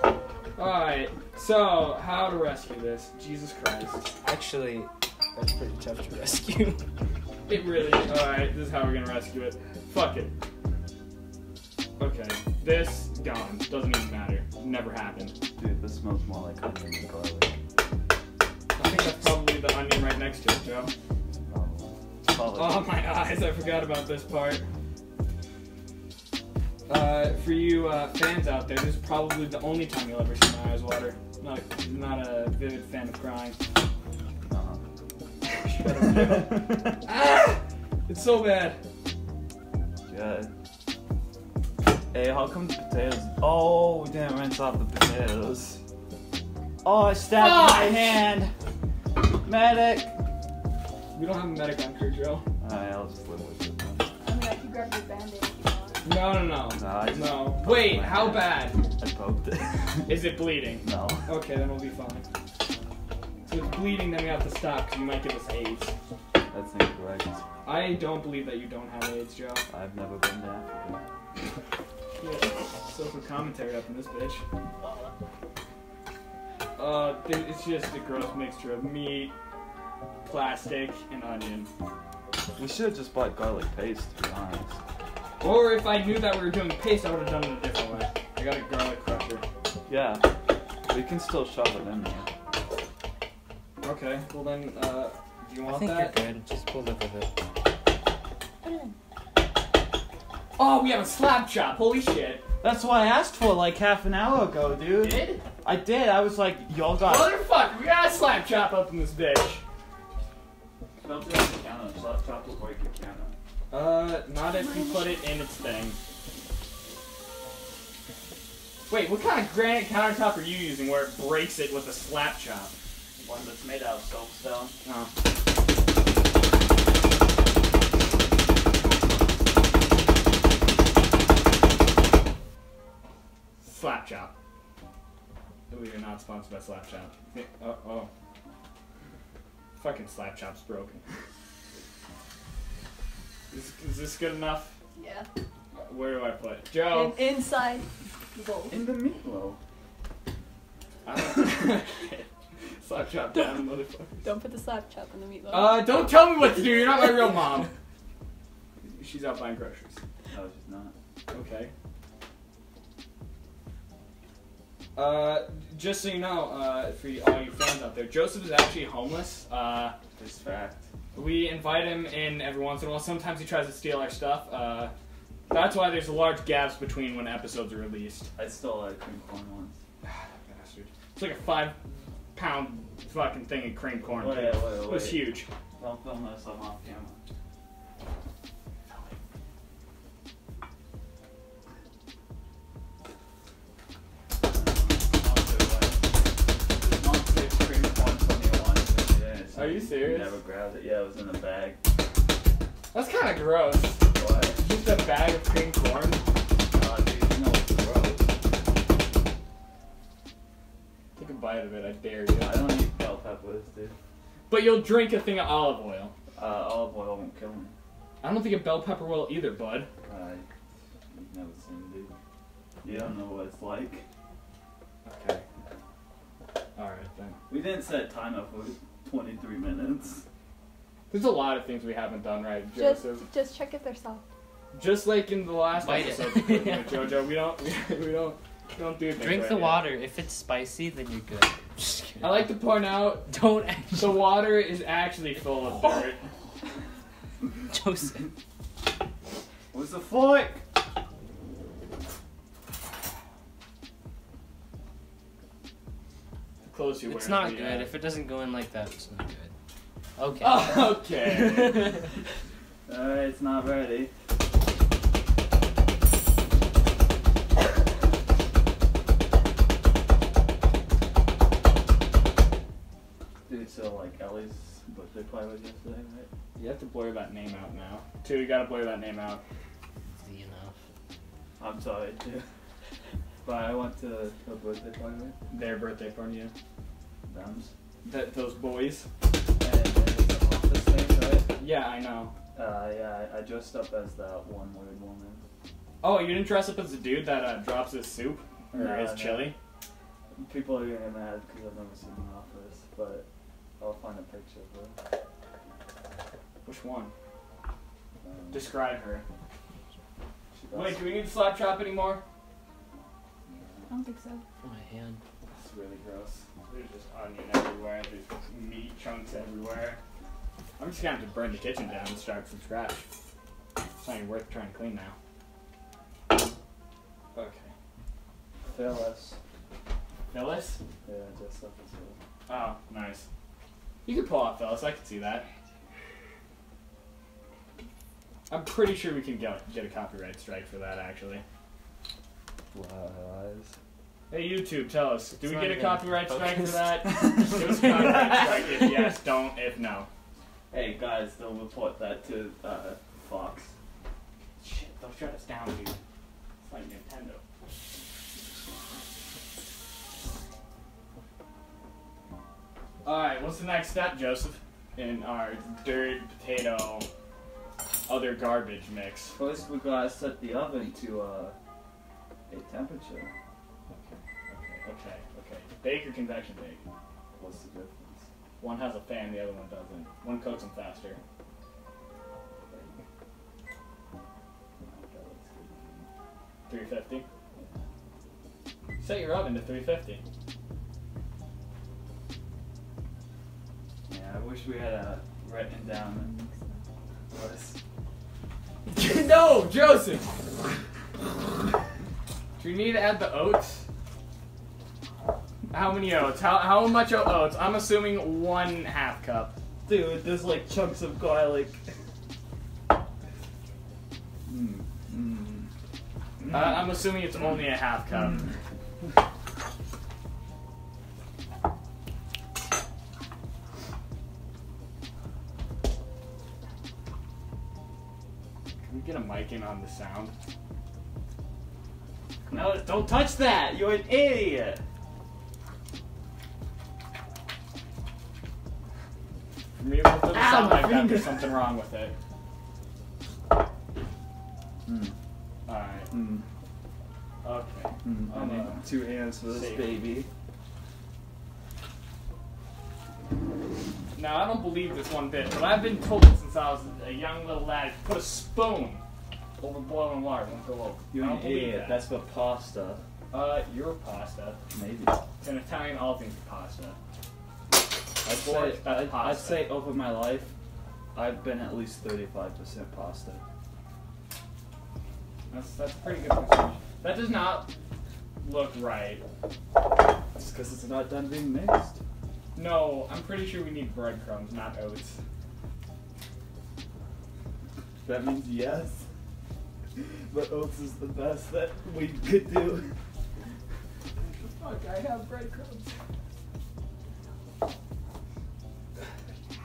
Alright, so how to rescue this? Jesus Christ. Actually, that's pretty tough to rescue. It really Alright, this is how we're gonna rescue it. Fuck it. Okay, this gone. Doesn't even matter. Never happened. Dude, this smells more like onion than garlic. I think that's probably the onion right next to it, Joe. Probably. Oh my eyes, I forgot about this part. uh, for you uh, fans out there, this is probably the only time you'll ever see my eyes water. Not a, not a vivid fan of crying. ah! It's so bad. Good. Hey, how come the potatoes? Oh, we didn't rinse off the potatoes. Oh, I stabbed my Fuck! hand. Medic. We don't have a medic on crew drill. Alright, I'll just live with it. Then. I mean, I can grab your band-aid if you want. No, no, no. No, I just No. Wait, how hand. bad? I poked it. Is it bleeding? no. Okay, then we'll be fine. So if it's bleeding, then we have to stop because you might give us AIDS. That's incorrect. I don't believe that you don't have AIDS, Joe. I've never been to Africa. Yeah, social commentary up in this bitch. Uh, it's just a gross mixture of meat, plastic, and onion. We should have just bought garlic paste, to be honest. Or if I knew that we were doing paste, I would have done it a different way. I got a garlic crusher. Yeah. We can still shove it in there. Okay, well then, uh, do you I want think that? you're good. Just pull live with it. Put it in. Oh, we have a slap chop. Holy shit. That's what I asked for like half an hour ago, dude. Did? I did. I was like, y'all got. Motherfucker, we got a slap chop up in this bitch. Do it on the counter. Slap chop will break your counter. Uh, not if you put it in its thing. Wait, what kind of granite countertop are you using where it breaks it with a slap chop? One that's made out of soapstone. Oh. Slap chop. Ooh, you're not sponsored by Slap Chop. Oh, oh. Fucking Slap Chop's broken. is, is this good enough? Yeah. Where do I put it? Joe. In, inside the bowl. In the meatloaf. Slap chop down, motherfucker. Don't put the slap chop in the meatloaf. Uh, don't tell me what to do. You're not my real mom. She's out buying groceries. No, she's not. Okay. Uh, just so you know, uh, for all you fans out there, Joseph is actually homeless. Uh, It's fact. we invite him in every once in a while. Sometimes he tries to steal our stuff. Uh, that's why there's large gaps between when episodes are released. I stole a cream corn once. Bastard. It's like a five pound fucking thing of cream corn. Wait, wait, wait. It was huge. Don't film this. I'm off camera. Are you serious? Never grabbed it. Yeah, it was in a bag. That's kind of gross. What? Just a bag of cream corn. Uh, dude, you know it's gross. Take a bite of it, I dare you. I don't eat bell peppers, dude. But you'll drink a thing of olive oil. Uh, olive oil won't kill me. I don't think a bell pepper will either, bud. Uh, you've never seen, dude. You don't know what it's like. Okay. Alright then. We didn't set timer for 23 minutes. There's a lot of things we haven't done right, Joseph. just check if they're soft. Just like in the last Bite episode, we did, Jojo, we don't, we, don't, we don't do things Drink right the here. water. If it's spicy, then you're good. Just kidding. I like to point out Don't the water is actually full of dirt. Joseph. Where's the fork? Clothes you wear. It's not the, good. uh, If it doesn't go in like that, it's not good. Okay. Oh, okay. Alright, it's not ready. Dude, so like Ellie's birthday party was yesterday, right? you have to blur that name out now. Two, you gotta blur that name out. Easy enough. I'm sorry, too. But I went to her birthday party, Their birthday party, yeah. Them's. That those boys. And it office thing, right? Yeah, I know. Uh, yeah, I, I dressed up as that one weird woman. Oh, you didn't dress up as the dude that uh, drops his soup or No, his no. chili. People are gonna get mad because I've never seen the office, but I'll find a picture of her. Which one? Um, Describe her. Wait, do we need to slap chop anymore? I don't think so. For my hand. That's really gross. There's just onion everywhere. There's meat chunks everywhere. I'm just gonna have to burn the kitchen down and start from scratch. It's not even worth trying to clean now. Okay. Phyllis. Phyllis? Yeah, just up as Oh, nice. You could pull off Phyllis. I could see that. I'm pretty sure we can get, get a copyright strike for that, actually. Lies. Hey, YouTube, tell us. Do It's we get a even copyright strike for that? Give us a copyright strike if yes, don't if no. Hey guys, they'll report that to uh, Fox. Shit, they'll shut us down, dude. It's like Nintendo. Alright, what's the next step, Joseph? In our dirt, potato, other garbage mix. First, we gotta set the oven to uh, a temperature. Okay, okay, okay. Bake or convection bake? What's the difference? One has a fan, the other one doesn't. One cooks them faster. 350. Set your oven to 350. Yeah, I wish we had a written down was. no, Joseph. Do you need to add the oats? How many oats? How how much oats? I'm assuming one half cup. Dude, there's like chunks of garlic. Mm, mm, Uh, I'm assuming it's only a half cup. Can we get a mic in on the sound? No, don't touch that! You're an idiot! For me, it doesn't Ow, sound like that. There's something wrong with it. Mm, Alright. mm, Okay. mm. I I'm, need uh, two hands for this safe. baby. Now, I don't believe this one bit, but I've been told since I was a young little lad to put a spoon over boiling water won't go over. You're an don't idiot. that. That's for pasta. Uh, your pasta. Maybe. It's an Italian all things pasta. I'd say, I'd, I'd say over my life, I've been at least 35% pasta. That's that's pretty good percentage. That does not look right. Just because it's not done being mixed. No, I'm pretty sure we need breadcrumbs, not oats. That means yes. But oats is the best that we could do. Fuck, I have breadcrumbs.